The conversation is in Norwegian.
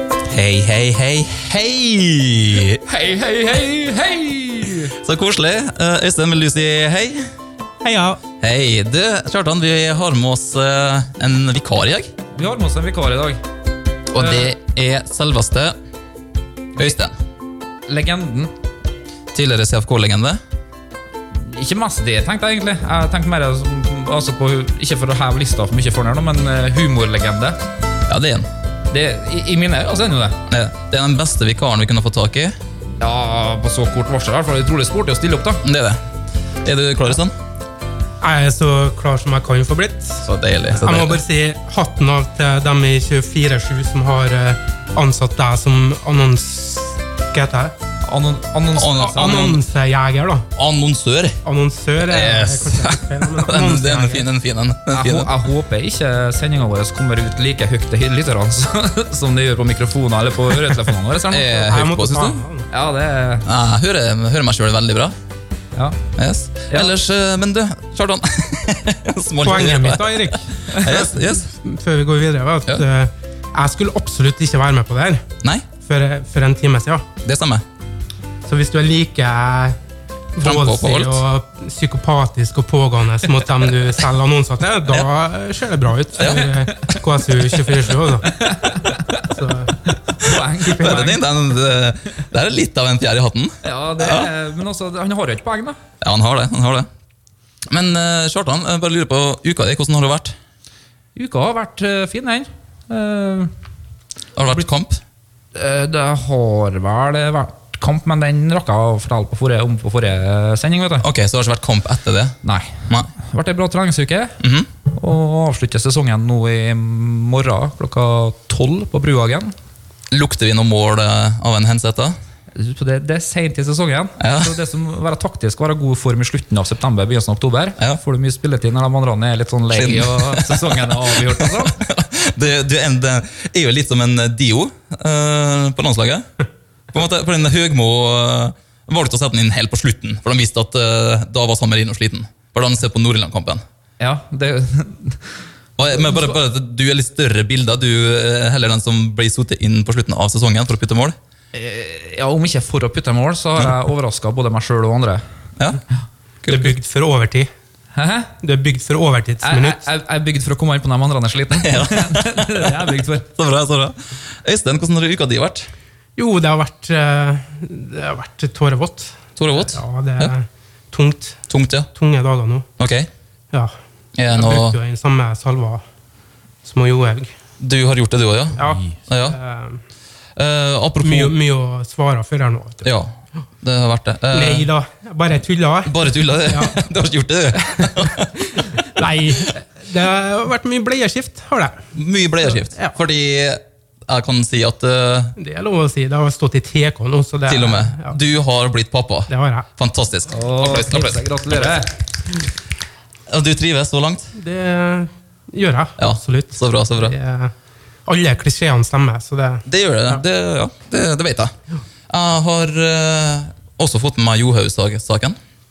Hei, hei, hei, hei! Hei, hei, hei, hei! Så koselig. Eh, Øystein, vil du si hei? Heia! Hei. Du, Kjartan, vi har med oss eh, en vikar i dag. Vi har med oss en vikar i dag. Og det er selveste Øystein. Legenden. Tidligere CFK-legende. Ikke mest det jeg tenkte, egentlig. Jeg tenkte mer som- altså på, Ikke for å heve lista for mye for den, her nå, men eh, humorlegende. Ja, det er han. Det, i, I mine øyne så er det jo det. Det det er den beste vikaren vi kunne fått tak i. Ja, På så kort varsel, i hvert fall. Utrolig sporty å stille opp, da. Det er det. Er du klar, Øystein? Jeg er så klar som jeg kan få blitt. Så deilig. Så Jeg må deilig. bare si hatten av til dem i 24-7 som har eh, ansatt deg som annons... Hva heter det? Annon, annons, Annon- annon- Annonsejeger, da. Annonsør. Annonsør er Yes. kanskje litt feil, men Den, den er annonsejeger. fin, den er fin. Den er jeg, fin, hå- den. jeg håper ikke sendinga vår kommer ut like høyt til lytterne som- som det gjør på mikrofonen eller på øretelefonene våre. ser du. Er jeg Jeg Eh, høyt måtte på, ta syns du? den. Ja, det er Ja, Jeg hører, hører meg sjøl veldig bra. Ja. Yes. Ja. Ellers, eh, men du, Kjartan Smalt Poenget rett mitt, på. da, Erik, Yes, yes. før vi går videre, var at Ja. eh, jeg skulle absolutt ikke være med på det her Nei, for, eh, for en time siden. det stemmer. Så hvis du er like Frampåholdt. voldsig og psykopatisk og pågående mot dem du selger annonser til, da ser det bra ut for KSU 24-7. altså. Så poeng. Det er, din, den, det, det er litt av en fjær i hatten. Ja, det er, men altså, han har jo ikke poeng, da. Ja, han har det. han har det. Men eh, Kjartan, jeg bare lurer på uka di. Hvordan har det vært? Uka har vært eh, fin, den. Eh, Har det vært kamp? eh, det har vel vært kamp, men den rakk jeg å fortelle på forrige, om på forrige sending. vet du. Ok, Så det har ikke vært kamp etter det? Nei. Nei. Det ble ei bra treningsuke. Mhm. Og avslutter sesongen nå i morgen klokka tolv på Bruhagen. Lukter vi noe mål eh, av en Henseth? Så Det, det er seint i sesongen. Ja. Så det som Være taktisk være god form i slutten av september, begynnelsen av oktober. Ja. Får du mye spilletid når de andre er litt sånn lei Skinn. og sesongen er avgjort. og sånn. Det, det, er en- det er jo litt som en Dio eh, på landslaget. På en måte, for den Høgmo eh, valgte å sette den inn helt på slutten, for de visste at eh, da var Samarino sliten. For da han sett på Nord-Irland-kampen. Ja, det, Og, eh, Men bare, bare, at du er litt større bilder, du eh, heller den som ble sittet inn på slutten av sesongen for å putte mål. Ja, Om ikke for å putte mål, så har Mhm. jeg overraska både meg sjøl og andre. Ja, det er bygd for overtid. Hæ? hæ? Det er bygd for Jeg, jeg, overtidsminutt. jeg jeg er bygd for å komme inn på de andre er sliten. det er det jeg er bygd for. Så bra, så bra. Øystein, hvordan har uka di vært? Jo, det har vært, eh, det har vært tårevått. Tore Watt? Ja, det er tungt. Tungt, ja. Tunge dager nå. Ok. Eh, Ja. Er det Jeg noe- brukte jo den samme salva som Johaug. Du har gjort det, du òg, ja? Ja. ja. Eh, Eh, apropos Mye, mye å svare for her nå. vet du. Ja, det har vært det. Eh, Nei da, bare tulla. Bare tulla, det. Du har ikke gjort det, du. Nei, det har vært mye bleieskift, har det. Mye bleieskift. Ja. Fordi jeg kan si at eh, Det er lov å si. Det har stått i TK nå, så det til og med Ja, du har blitt pappa. det har jeg. Fantastisk. Og Applaus. applaus. gratulerer. Og du trives så langt? Det gjør jeg. Ja, Absolutt. Så bra, så bra. Det er- alle klisjeene stemmer, så det Det gjør det. Det, ja, det, det vet jeg. Jeg har eh, også fått med meg Johaug-saken.